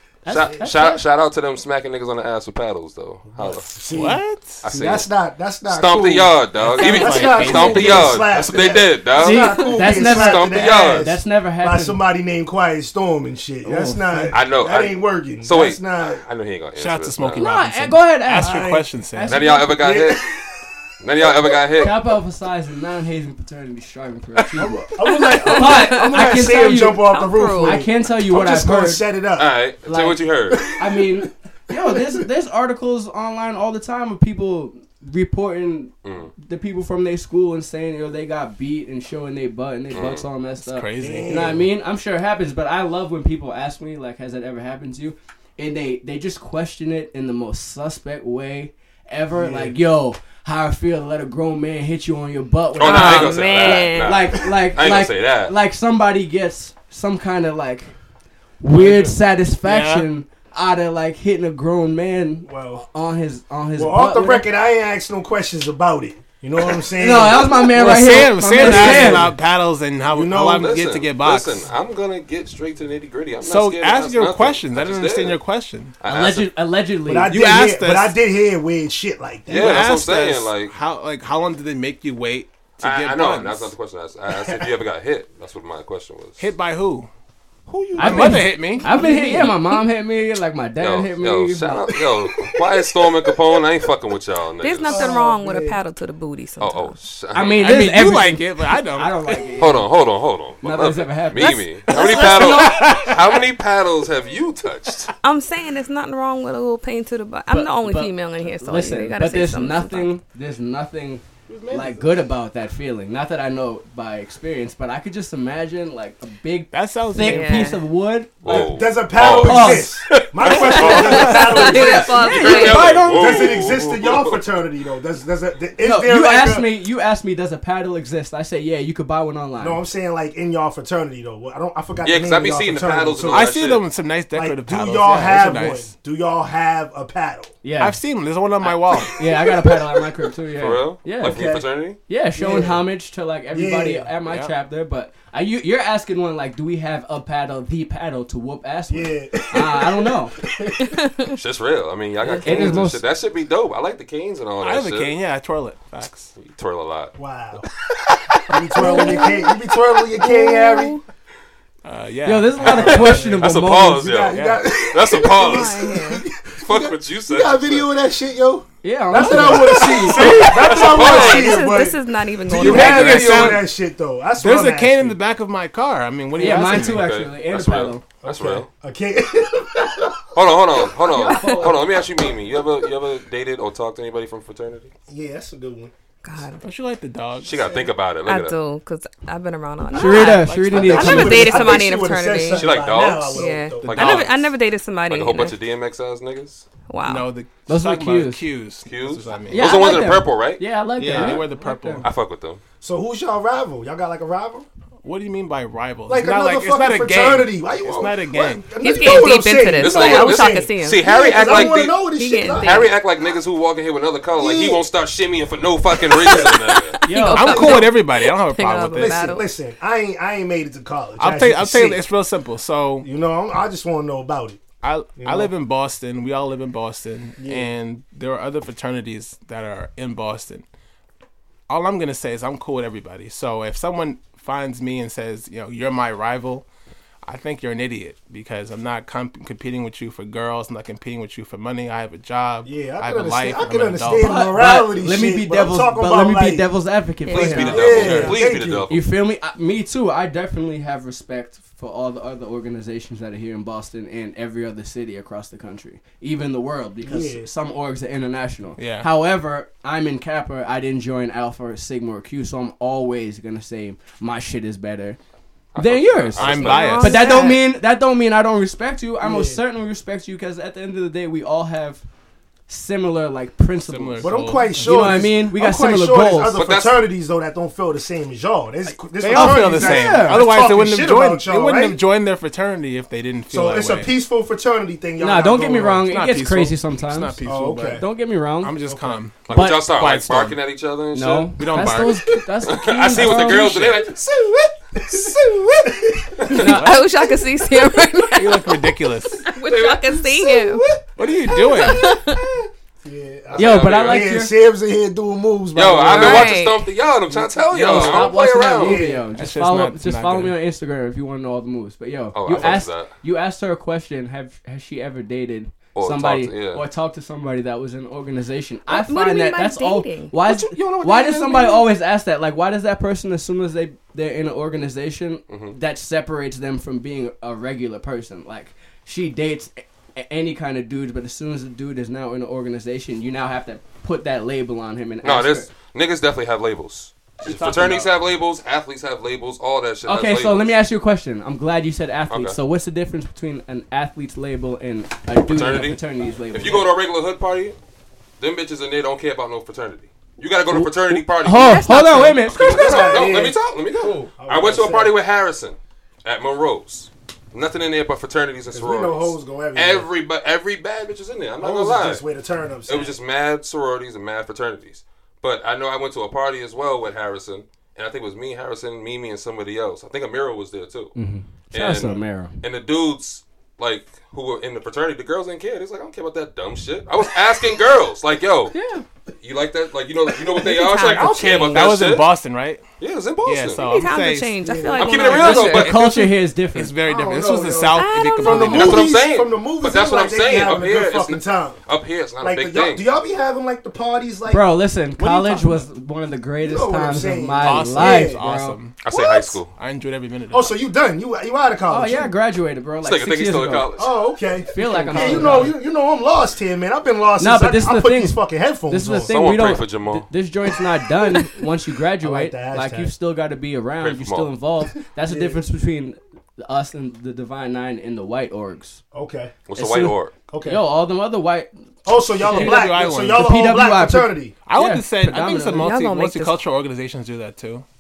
Shout, shout, shout out to them smacking niggas on the ass with paddles though. Holla. See, What? I See, see. that's it. not. That's not. Stomp the cool. yard, dog. Even, That's not cool. stomp the Getting yard. slapped. That's what they did, That's dog. not cool. That's being never- slapped in the Stomp the yard. ass That's never by happened. somebody named Quiet Storm and shit. That's Oh, not. I know, That I- ain't working. So that's wait, not. I know he ain't gonna answer. Shout out to this, Smoking man. Nah, eh, Robinson. go ahead, ask. Ask your Alright. question, Sam. Ask None of y'all ever got Yeah. hit. None of y'all ever got hit. Cap emphasized the non-hazing paternity striving for achievement. I would like. I'm But gonna I let can Sam tell you, jump off the I'm roof. cruel. with I it. can tell you I'm what I've just gonna heard. set it up. All right, tell me Like- what you heard. I mean, yo, there's there's articles online all the time of people reporting Mm. the people from their school and saying, yo, they got beat and showing their butt and their butts all messed up. You Crazy. know what I mean? I'm sure it happens, but I love when people ask me, like, has that ever happened to you? And they, they just question it in the most suspect way ever. Yeah. Like, yo, how I feel to let a grown man hit you on your butt. Oh, no, I ain't Oh, gonna say that. man. Nah. like, like, I ain't gonna like, say that. like somebody gets some kind of like weird satisfaction out of like hitting a grown man Well, on his on his. well, butt off the with a- record, I ain't asked no questions about it. You know what I'm saying? No, that was my man Well, right Sam, here. My Sam man asked Sam. about paddles and how, You know, how I'm gonna Listen, get to get boxed. Listen, I'm gonna get straight to the nitty gritty. I'm not so scared to ask your nothing. questions. I just didn't understand did. your question. I asked Alleged, it. allegedly, But I You did asked hear, but us. I did hear weird shit like that. Yeah, You that's what I'm asked saying, us like- how like how long did it make you wait to I, get I know. buns? That's not the question I asked. I asked if you ever got hit. That's what my question was. Hit by who? Who you? My I've been- mother hit me. I've been hit. Yeah, my mom hit me. Like my dad Yo, hit me. yo, shout out, yo, Quiet Storm and Capone. I ain't fucking with y'all. Niggas. There's nothing Oh, wrong with a man. paddle to the booty. Oh, Sometimes. oh. Sh- I mean, I this mean, is every, you like it, but I don't. I don't like it. Hold on, hold on, hold on. My Nothing's love. ever happened. Mimi, how many paddles? how many paddles have you touched? I'm saying there's nothing wrong with a little pain to the butt. I'm But- the only but- female in here, so Listen, you gotta but say there's something nothing. There's nothing like good about that feeling. Not that I know by experience, but I could just imagine like a big That sounds thick Yeah. piece of wood. Whoa. Does a paddle Oh. exist? My question is, does a paddle sometimes. Do exist? that for us, you right? can buy it on- Whoa. Does it exist in your fraternity though? Does does it? Is No, there you like asked a, me. You asked me, does a paddle exist? I say, yeah, you could buy one online. No, I'm saying like in y'all fraternity though. What- I don't. I forgot. Yeah, the 'cause name I of be y'all seeing the fraternity, paddles so, and all I Oh, that see shit. them with some nice Like, do decorative paddles. y'all yeah, have those are nice. one? Do y'all have a paddle? yeah, I've seen them. There's one on my wall. Oh, yeah, I got a paddle at my crib too. Yeah, For real? Yeah, Like from your Okay. fraternity? yeah, showing Yeah. homage to like everybody Yeah. at my Yeah. chapter. But I, you, you're asking one like, do we have a paddle, the paddle to whoop ass with? Yeah. Uh, I don't know. Shit's real. I mean, y'all got It is canes and most- shit. That should be dope. I like the canes and all that I have a shit. cane. Yeah, I twirl it. Facts. You twirl a lot. Wow. you be twirling your king. You be twirling your king, Harry. You Uh, yeah. Yo, there's a lot of questionable That's a moments. pause, yo. got, you Yeah. got, you That's a pause. Right here. Fuck what you said. got video of that shit, yo. Yeah, That's what honestly. I want to see. That's what I Hey, want to see. This is, but this is not even going you to have making it video of sound- that shit though. That's what There's I'm a cane in asking. the back of my car. I mean, what do you Yeah, mine asking too, me? actually. And a That's real. paddle. That's real. A cane. Hold on, hold on, hold on, hold on. Let me ask you, Mimi. You ever, you ever dated or talked to anybody from fraternity? yeah, that's a good one. God, Don't you like the dog? She got to think about it. Look I at her. do, because I've been around all night. Sharita, Sharita need to I come never in. dated I think somebody she in a would've said fraternity. something She like by now, dogs? I would've Yeah. thought. Like I never, dogs. I never dated somebody. Like a whole in a- bunch of DMX ass niggas. wow. No, the Those she's are talking about cues. cues. Cues? That's what I mean. Those Yeah, I are the ones like in the them. purple, right? Yeah, I like Yeah, that. they wear the purple. I fuck with them. So who's y'all rival? Y'all got like a rival? What do you mean by rival? Like it's not another like fucking it's not a fraternity. gang. Why you It's all- not a gang. What? He's You getting know what I'm deep into saying. this. This nigga- I wish I this- could see him. See, Harry Yeah, 'cause act I like wanna the- know this He shit. getting Nah, thick. Harry act like niggas who walking here with another color. Like he Yeah. won't start shimmying for no fucking reason. nigga. He gonna I'm fuck cool with with everybody. I don't have a Pick problem up with a this. bat. Listen, battle. listen, I ain't I ain't made it to college. I'll as tell you, can I'll tell you, see. it's real simple. So You know, I'm, I just want to know about it. I I know? live in Boston. We all live in Boston, Yeah. and there are other fraternities that are in Boston. All I'm gonna say is I'm cool with everybody. So if someone finds me and says, you know, you're my rival, I think you're an idiot because I'm not comp- competing with you for girls. I'm not competing with you for money. I have a job. Yeah, I I have can a understand- life. I I'm can an understand adult. that. Morality let me shit, be but I'm devil's. talking But about let me like- be devil's advocate. Yeah. for Please him. be the Yeah, devil. Please be thank the you. devil. You feel me? I, me too. I definitely have respect for all the other organizations that are here in Boston and every other city across the country, even the world, because Yeah. some orgs are international. Yeah. However, I'm in Kappa. I didn't join Alpha or Sigma or Q, so I'm always gonna say my shit is better than yours. I'm But biased. but that don't Yeah. mean that don't mean I don't respect you. I most Yeah. certainly respect you because at the end of the day, we all have similar like principles. Similar But I'm So- quite sure. know what I there's- mean? We I'm got quite similar sure there's goals. Other But that's- fraternities though that don't feel the same as y'all. There's, there's They all feel the fraternities that- same. that's Otherwise, they talking wouldn't have shit joined. about They y'all, wouldn't right? have joined their fraternity if they didn't feel So that it's way. a peaceful fraternity thing. Y'all Nah, got don't get going me on. wrong. It It's not gets peaceful. crazy It's sometimes. not peaceful. Oh, but okay. Don't get me wrong. I'm just calm. Like, But- what y'all start Quiet like storm. barking at each other and No, shit? We don't that's bark. Those, that's the I see what the kids, girls do. They like, I wish y'all could see Sam right now. You look ridiculous. Wish y'all could see him. what are you doing? Yeah, Yo, but I Yeah, like yeah, your. Sam's in here doing moves. by yo, the way. I've been Right. watching Stomp the Yard. I'm trying to tell Yo, y'all. I stop don't play watching that around. movie, yo. Just shit's follow, not- just not follow good. me on Instagram if you want to know all the moves. But yo, Oh, I you fucks with asked that. you asked her a question. Have has she ever dated Or talked somebody to- yeah. or talked to somebody that was in an organization? What- I what do you find mean that by that's all. dating? Why What you- you don't know what why dating does is, somebody man? always ask that? Like, why does that person as soon as they they're in an organization Mm-hmm. that separates them from being a regular person? Like, she dates. a- Any kind of dudes, but as soon as the dude is now in an organization, you now have to put that label on him and No, ask this her. niggas definitely have labels. Fraternities have labels. Athletes have labels. All that shit. Okay, has so labels. let me ask you a question. I'm glad you said athlete. Okay. So what's the difference between an athlete's label and a dude in a Fraternity? fraternity's label? If you go to a regular hood party, them bitches in there don't care about no fraternity. You gotta go to a fraternity party. oh, hold on, wait a minute. No, Yeah. let me talk. Let me go. I went to a party with Harrison at Monroe's. Nothing in there but fraternities and 'Cause we sororities. know hoes go everywhere. Every but every bad bitch is in there. I'm not Hoes is gonna lie. just way to turn up. It was just mad sororities and mad fraternities. But I know I went to a party as well with Harrison, and I think it was me, Harrison, Mimi, and somebody else. I think Amira was there too. That's And- Mero. and the dudes like who were in the fraternity, the girls didn't care. They was like, I don't care about that dumb shit. I was asking girls, like, yo, Yeah. you like that? Like, you know, you know what they are. It's like, I don't care about that, That was shit. in Boston, right? Yeah, it was in Boston. Yeah. So I'm These times saying have it's- changed. I feel like I'm keeping when it I real was though, The but younger- culture here is different. It's very don't different. This know, was the yo. South. I It don't could from the completely movies, That's different. what I'm saying. From the movies, But that's it what look like I'm they saying. having Up a here, good it's- fucking time. up here, it's not Like, a do big y'all, thing. do y'all be having like the parties like? Bro, listen, are you college talking was one of the greatest You know what I'm times of saying. my Awesome. life, Yeah. bro. Awesome. I say high school. I enjoyed every minute. Of Oh, it. so you done? You you out of Oh college? yeah, I graduated, bro. This Like nigga think six he's years still in ago. college. Oh okay. Feel like I'm Yeah, still you in know college. you, you know I'm lost here, man. I've been lost Nah, since but I- this is I, the put thing. these fucking headphones This is the on. thing Someone we pray don't. for Jamal. th- this joint's not done once you graduate. the like hashtag. you still got to be Pray around. for You're Jamal. still involved. That's the difference between us and the Divine Nine and the white orgs. Okay. What's a It's white in- org? Okay. Yo, all them other white. oh, so y'all are PWI black. So ones. y'all The are all PWI black fraternity. I would Yeah, have said. I think some multi, predominantly. Y'all gonna make this- multicultural organizations do that too.